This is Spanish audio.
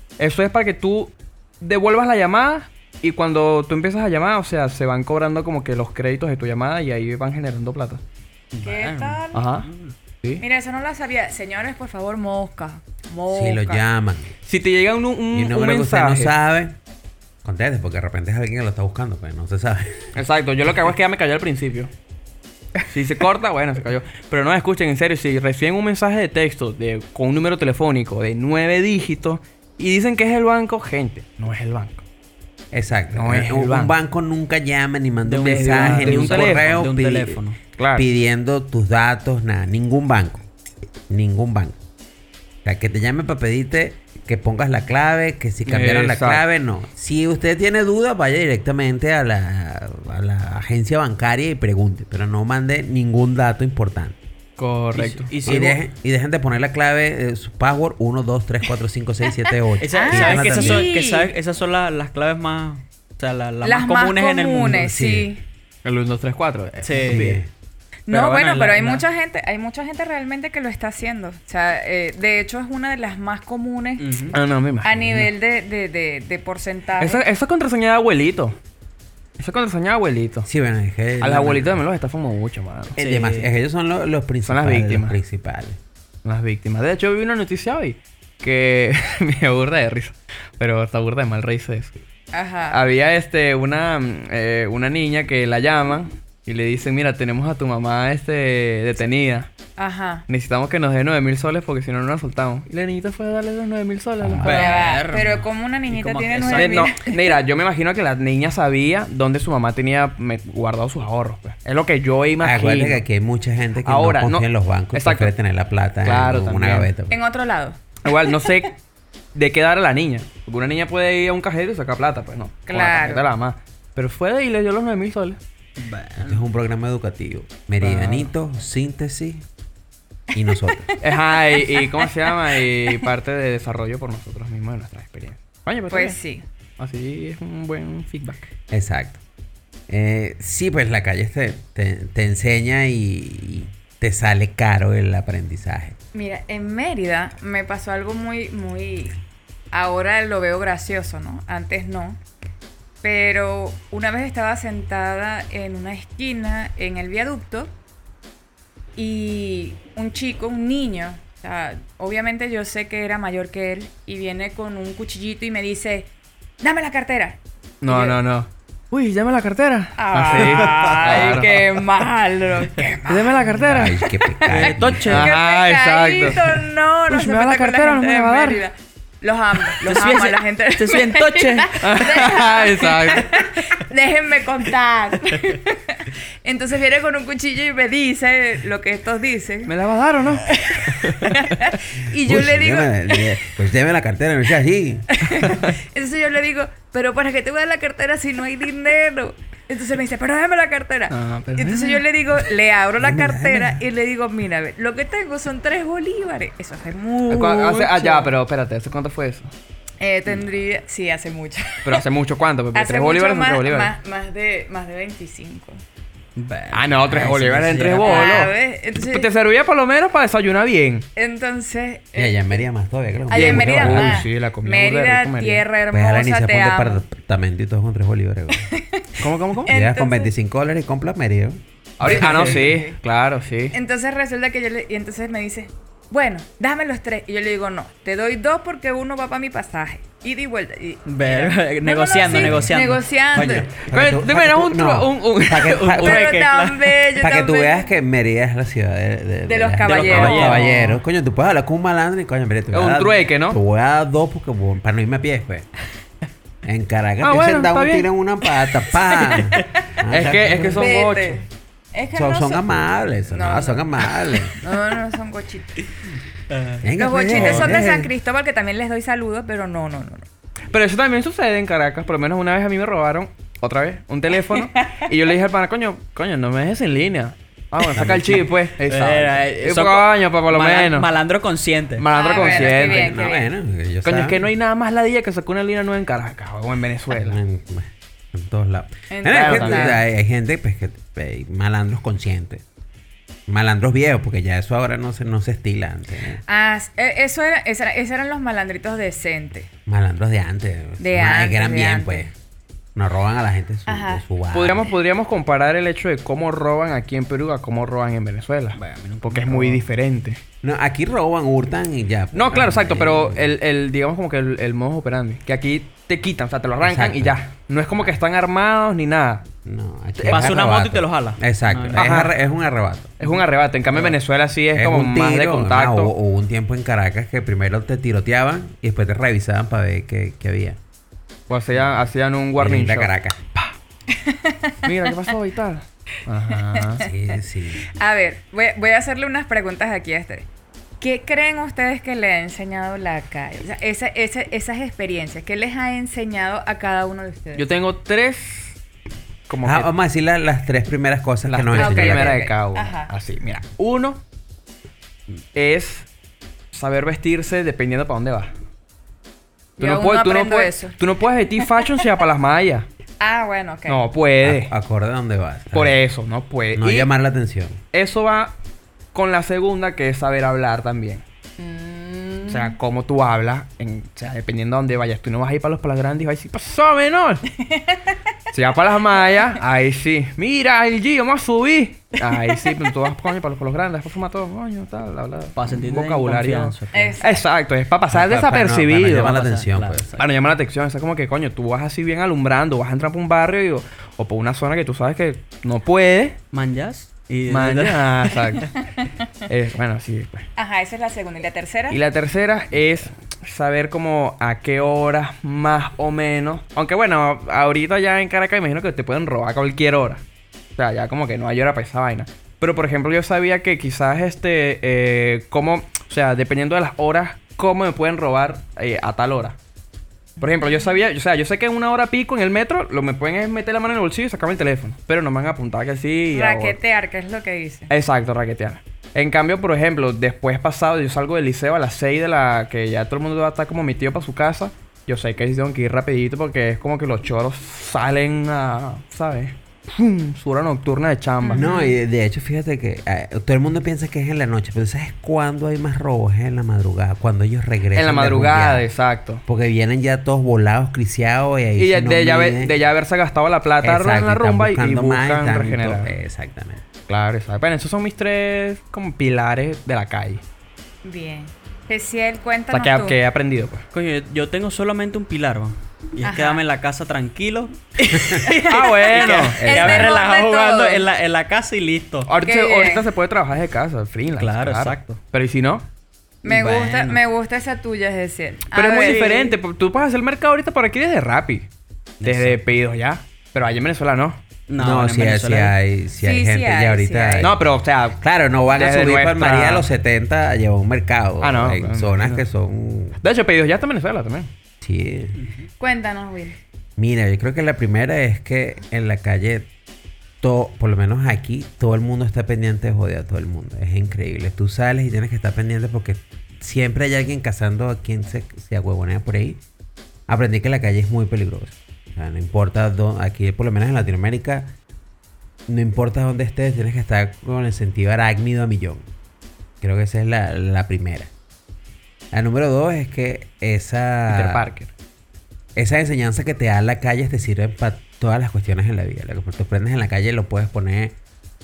Eso es para que tú devuelvas la llamada y cuando tú empiezas a llamar, o sea, se van cobrando como que los créditos de tu llamada y ahí van generando plata. ¿Qué Bueno. tal? Ajá. Mm. Sí. Mira, eso no lo sabía. Señores, por favor, mosca. Mosca. Sí, lo llaman. Si te llega un, un- Y un Mm, un número que usted no mensaje. sabe. Conteste, porque de repente es alguien que lo está buscando, pues no se sabe. Exacto, yo lo que hago es que ya me cayó al principio. Si se corta, bueno, se cayó. Pero no escuchen, en serio, si reciben un mensaje de texto de, con un número telefónico de nueve dígitos y dicen que es el banco, gente, no es el banco. Exacto. No es el un, un banco. banco nunca llama, ni manda De un un- mensaje, de ni un un teléfono, correo de un pi- teléfono. Claro. pidiendo tus datos, nada. Ningún banco. Ningún banco. O sea, que te llame para pedirte que pongas la clave, que si cambiaron Exacto. la clave, no. Si usted tiene dudas, vaya directamente a la, a la agencia bancaria y pregunte, pero no mande ningún dato importante. Correcto. Y, Y, si dejen, y dejen de poner la clave, eh, su password 1, 2, 3, 4, 5, 6, 7, 8. Esa- Ah, ¿Sabes que esas son, sí. que sabes- esas son la- las claves más, o sea, la- las Las más comunes en el mundo? comunes, sí. El 1, 2, 3, 4. Sí. No, Pero bueno, bueno, la- pero hay la- mucha gente, hay mucha gente realmente que lo está haciendo. O sea, eh, de hecho es una de las más comunes Ujú. Ah, no, me imagino. a nivel de, de, de, de porcentaje. Esa, esa es contraseña de abuelito. Esa es contraseña de abuelito. Sí, bueno, es que... A los abuelitos también los estafan mucho, mano. Es Sí. demás, es que ellos son lo- los principales. víctimas. Los principales. Las víctimas. De hecho, vi una noticia hoy que me aburra de risa. Pero hasta burda de mal reírse de eso. Ajá. Había este, una, mm, eh, una niña que la llaman y le dicen, mira, tenemos a tu mamá este, detenida. Ajá. Necesitamos que nos dé 9 mil soles porque si no, no la soltamos. Y la niñita fue a darle los 9 mil soles. a los Ah. padres. Ya va, Perro. Pero como una niñita cómo tiene es eso? nueve Eh, no, mil- mira, yo me imagino que la niña sabía dónde su mamá tenía me- guardado sus ahorros. pues. Es lo que yo Acuérdate que imagino. aquí hay mucha gente que Ahora, no confía no- en los bancos y exacto. prefiere tener la plata Claro, en una también. gaveta. En otro lado. Igual, no sé de qué dar a la niña. Porque una niña puede ir a un cajero y sacar plata, pues no. Con la Claro. tarjeta de la mamá. Pero fue de y le dio los 9 mil soles. Esto es un programa educativo. Meridianito, síntesis y nosotros. Ajá, y, y ¿cómo se llama? Y parte de desarrollo por nosotros mismos de nuestra experiencia. Oye, pero Pues está bien. sí. Así es un buen feedback. Exacto. Eh, sí, pues la calle te, te, te enseña y, y te sale caro el aprendizaje. Mira, en Mérida me pasó algo muy, muy. Ahora lo veo gracioso, ¿no? Antes no. Pero una vez estaba sentada en una esquina, en el viaducto, y un chico, un niño, o sea, obviamente yo sé que era mayor que él, y viene con un cuchillito y me dice: Dame la cartera. No, Yo- no, no. Uy, llame la cartera. Ah, ¡Ay, Así, Ah, claro. qué malo! ¡Qué Deme la cartera. Ay, qué Eh, pecado. toche. Ah, Ajá, pecadito, exacto. No, no Uy, se me da la meta con cartera, no gente me de la va a dar. Mérida. Los amo, los Te amo a subes- la gente. de te subes en toche. Mérida. Exacto. Déjenme contar. Entonces viene con un cuchillo y me dice lo que estos dicen. ¿Me la va a dar o no? Y yo Uy, le digo, deme- le- pues deme la cartera, no sea así. entonces yo le digo, pero ¿para qué te voy a dar la cartera si no hay dinero? Entonces me dice, pero déjame la cartera. Ah, pero Y entonces yo déjame. le digo, le abro la Déjamela, cartera déjamela. y le digo, mira, ve, lo que tengo son tres bolívares. Eso hace mucho. Ah, ya, pero espérate, ¿hace cuánto fue eso? Eh, tendría, sí, hace mucho. Pero hace mucho cuánto, porque Hace tres mucho bolívares son más, tres bolívares. Más, más de, más de 25. Ah, no, tres Ay, sí, bolívares en sí, tres era- bolos. Ah, ¿ves? Entonces- Te servía por lo menos para desayunar bien. Entonces, eh, Y allá en Mérida más todavía. que los allá en Bien, bolívares. Mérida uy, más. sí, la comida burda de Mérida, rico, Mérida. tierra Pues ahora ni hermosa, se te pone amo. departamento y todo con tres bolívares. güey. ¿Cómo, cómo, cómo? Llegas con Entonces- 25 dólares y compras Mérida. Ahorita, ah, no, sí, claro, sí. Entonces resulta que yo le... Y entonces me dice, bueno, dame los tres. Y yo le digo, no, te doy dos porque uno va para mi pasaje. Ida Y vuelta. Y- Ver- No, no, no, negociando, sí, negociando. Negociando. Coño. Para que Coño, tú- tú para que eras tú- un, no, tro- un, un- para que- para- un- Pero que- tan bello, Para que tan tú bello. veas que Mérida es la ciudad de, De los la- caballeros. de los caballeros. Coño, tú puedes hablar con un malandro y coño, mire, te voy Es a un dar- trueque, ¿no? Te voy a dar dos porque bueno, para no irme a pie, pues. En Caracas Ah, te bueno, dicen, da está un bien. tiro en una pata, ¡pam! Ah, Es que, es que son Vete. ocho. Es que son, no son amables, son, No, no, son amables. No, no, son gochitos. Venga, Los pues, gochitos son de venga. San Cristóbal, que también les doy saludos, pero no, no, no. no. Pero eso también sucede en Caracas. Por lo menos una vez a mí me robaron, otra vez, un teléfono. y yo le dije al pana, coño, coño, no me dejes en línea. Ah, bueno, saca el chip, pues. Era, eh, Exacto. son Coño, pa, por lo malan- menos. Malandro consciente. Malandro Ah, bueno, estoy consciente. bien. No, bueno, ellos Coño, es que saben. no hay nada más ladilla que sacar una línea nueva en Caracas o en Venezuela. En, en todos lados. En Bueno, es que todos lados. Hay, hay gente pues, que hay malandros conscientes. Malandros viejos, porque ya eso ahora no se, no se estila antes. ¿eh? Ah, eh, eso era, esa- esos eran los malandritos decentes. Malandros de antes. De Ah, antes, Que eran de bien, antes. pues. No roban a la gente de su, Ajá. de su barrio. Podríamos, podríamos comparar el hecho de cómo roban aquí en Perú a cómo roban en Venezuela. Bueno, a mí nunca porque me es muy roban. diferente. No, aquí roban, hurtan y ya. No, claro, exacto, Eh, pero el, el digamos como que el, el modus operandi. Que aquí te quitan, o sea, te lo arrancan y Exacto. ya. No es como que están armados ni nada. No, aquí Te es pasa una moto y arrebato. te lo jala. Exacto. Ajá. Es, arre- es un arrebato. Es un arrebato. En cambio, en Venezuela sí es, Es como un más de tiro, contacto. no, hubo, hubo un tiempo en Caracas que primero te tiroteaban y después te revisaban para ver qué, qué había. O hacían, Pues hacían un warning de shot. Caracas. Mira, ¿qué pasó y tal? Ajá. Sí, sí. A ver, voy, voy a hacerle unas preguntas aquí a este. ¿Qué creen ustedes que le ha enseñado la calle? O sea, esa- esa- esas experiencias, ¿qué les ha enseñado a cada uno de ustedes? Yo tengo tres. Como Ah, que vamos a decir la- las tres primeras cosas las que nos tres ok, enseñó la primeras ok, de ok. cada uno. Ajá. Así, mira. Uno es saber vestirse dependiendo para dónde vas. Tú Yo no, aún puedes, no tú, no aprendo puedes, eso. tú no puedes vestir fashion si vas para las mallas. Ah, bueno, ok. No puede. Ac- Acorde a dónde vas. Por Ajá. eso, no puede. Ah, No Y llamar la atención. Eso va con la segunda, que es saber hablar también. O sea, cómo tú hablas, en- o sea, dependiendo a dónde vayas. Tú no vas a ir para los palas grandes y vas a decir, ¡pasó, menor! si vas para las mayas, ahí sí. ¡Mira, el G, vamos a subir! Ahí sí, pero tú vas, coño, para los, palos grandes, después fumas todo, coño, tal, bla, bla. Para sentirte Un en vocabulario. confianza, pues. Es- Exacto, es para pasar Pa- pa- pa- no, desapercibido. Para no llamar la Para pasar, atención, claro, pues. exacto. Para no llamar la atención, es como que, coño, tú vas así bien alumbrando, vas a entrar por un barrio y- o por una zona que tú sabes que no puedes. Manjas. Y Mañana, exacto. Es, bueno, sí. pues. Ajá, esa es la segunda. ¿Y la tercera? Y la tercera es saber como a qué horas más o menos. Aunque bueno, ahorita ya en Caracas imagino que te pueden robar a cualquier hora. O sea, ya como que no hay hora para esa vaina. Pero por ejemplo, yo sabía que quizás este, eh, cómo, o sea, dependiendo de las horas, cómo me pueden robar eh, a tal hora. Por ejemplo, yo sabía, o sea, yo sé que en una hora pico en el metro, lo me pueden es meter la mano en el bolsillo y sacarme el teléfono. Pero no me van a apuntar que sí. y a- Raquetear, que es lo que dice. Exacto, raquetear. En cambio, por ejemplo, después pasado, yo salgo del liceo a las 6 de la que ya todo el mundo va a estar como metido para su casa. Yo sé que ahí tengo que ir rapidito porque es como que los choros salen a, ¿sabes? ¡Pum! Su hora nocturna de chamba. No, y de- de hecho, fíjate que eh, todo el mundo piensa que es en la noche, pero ¿sabes cuándo hay más robos? Es en la madrugada, cuando ellos regresan. en la de madrugada, rumbear. exacto. Porque vienen ya todos volados, criciados y ahí. Y sí de, no de ya haber- miden. de ya haberse gastado la plata Exacto, en la están rumba y, y buscando más, Eh. buscan están to- regenerar. Exactamente. Claro, exacto. Bueno, esos son mis tres como pilares de la calle. Bien. Gesiel, O sea, cuéntanos que, tú. que he aprendido, pues. Coño, yo- yo tengo solamente un pilar, weón. Y es Ajá. quedarme en la casa tranquilo. ah, bueno. El Ya me mejor relajado método. jugando en la, en la casa y listo. Ahorita, Qué bien. ahorita se puede trabajar de casa, freelance. Claro, exacto. Pero y si no, Me Bueno. gusta, me gusta esa tuya, Gesiel. A pero es muy ver. diferente. porque Tú puedes hacer el mercado ahorita por aquí desde Rappi. Desde pedidos ya. Pero allá en Venezuela no. No, en si hay, si Venezuela- hay, si hay Sí, sí gente hay, ya sí ahorita. hay. hay. No, pero o sea, Claro, no van a Desde subir para nuestra- María a los 70 a llevar un mercado. Ah, no, En claro, zonas no. que son. de hecho pedidos ya está en Venezuela también. Sí. Cuéntanos, Will. Mira, yo creo que la primera es que en la calle, to- por lo menos aquí, todo el mundo está pendiente de joder a todo el mundo. Es increíble. Tú sales y tienes que estar pendiente porque siempre hay alguien cazando a quien se, se ahuevonea por ahí. Aprendí que la calle es muy peligrosa. O sea, no importa dónde, aquí por lo menos en Latinoamérica, no importa dónde estés, tienes que estar con el sentido arácnido a millón. Creo que esa es la, la primera. La número dos es que esa Peter Parker. esa enseñanza que te da la calle te sirve para todas las cuestiones en la vida. Lo que tú aprendes en la calle lo puedes poner